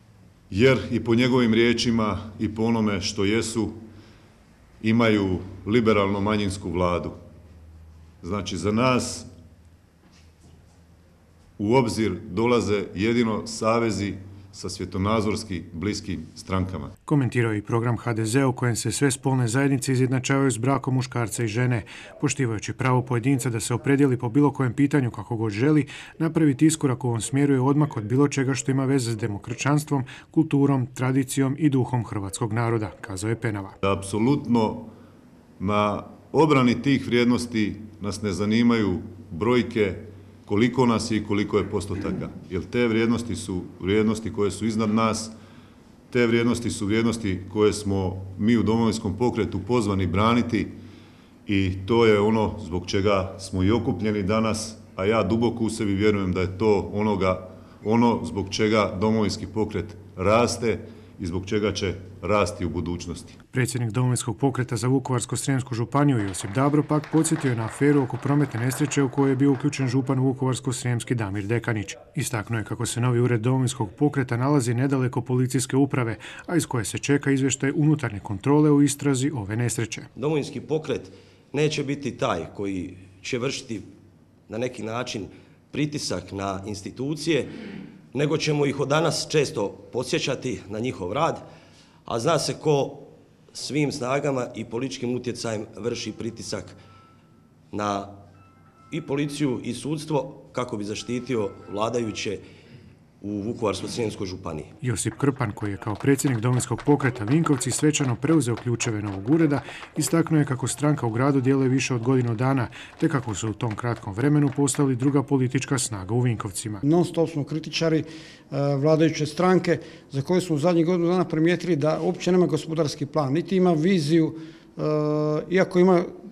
jer i po njegovim riječima i po onome što jesu imaju liberalno manjinsku vladu. Znači za nas u obzir dolaze jedino savezi sa svjetonazorski bliskim strankama. Komentirao je i program HDZ u kojem se sve spolne zajednice izjednačavaju s brakom muškarca i žene, poštivajući pravo pojedinca da se opredjeli po bilo kojem pitanju kako god želi, napraviti iskorak u ovom smjeru je odmak od bilo čega što ima veze s demokršćanstvom, kulturom, tradicijom i duhom hrvatskog naroda, kazao je Penava. Apsolutno na obrani tih vrijednosti nas ne zanimaju brojke, koliko nas je i koliko je postotaka. Jer te vrijednosti su vrijednosti koje su iznad nas, te vrijednosti su vrijednosti koje smo mi u domovinskom pokretu pozvani braniti i to je ono zbog čega smo i okupljeni danas, a ja duboko u sebi vjerujem da je to onoga, ono zbog čega domovinski pokret raste i zbog čega će rasti u budućnosti. Predsjednik Domovinskog pokreta za Vukovarsko-Srijemsku županiju Josip Dabro pak podsjetio je na aferu oko prometne nesreće u kojoj je bio uključen župan Vukovarsko-Srijemski Damir Dekanić. Istaknuo je kako se novi ured Domovinskog pokreta nalazi nedaleko policijske uprave, a iz koje se čeka izvještaj unutarnje kontrole u istrazi ove nesreće. Domovinski pokret neće biti taj koji će vršiti na neki način pritisak na institucije nego ćemo ih od danas često podsjećati na njihov rad, a zna se ko svim snagama i političkim utjecajem vrši pritisak na i policiju i sudstvo kako bi zaštitio vladajuće u Vukovarsko-srijemskoj županiji. Josip Krpan, koji je kao predsjednik Domovinskog pokreta Vinkovci svečano preuzeo ključeve novog ureda, istaknuo je kako stranka u gradu djeluje više od godinu dana, te kako su u tom kratkom vremenu postali druga politička snaga u Vinkovcima. Non stop smo kritičari e, vladajuće stranke za koje smo u zadnjih godinu dana primijetili da uopće nema gospodarski plan, niti ima viziju, e, iako ima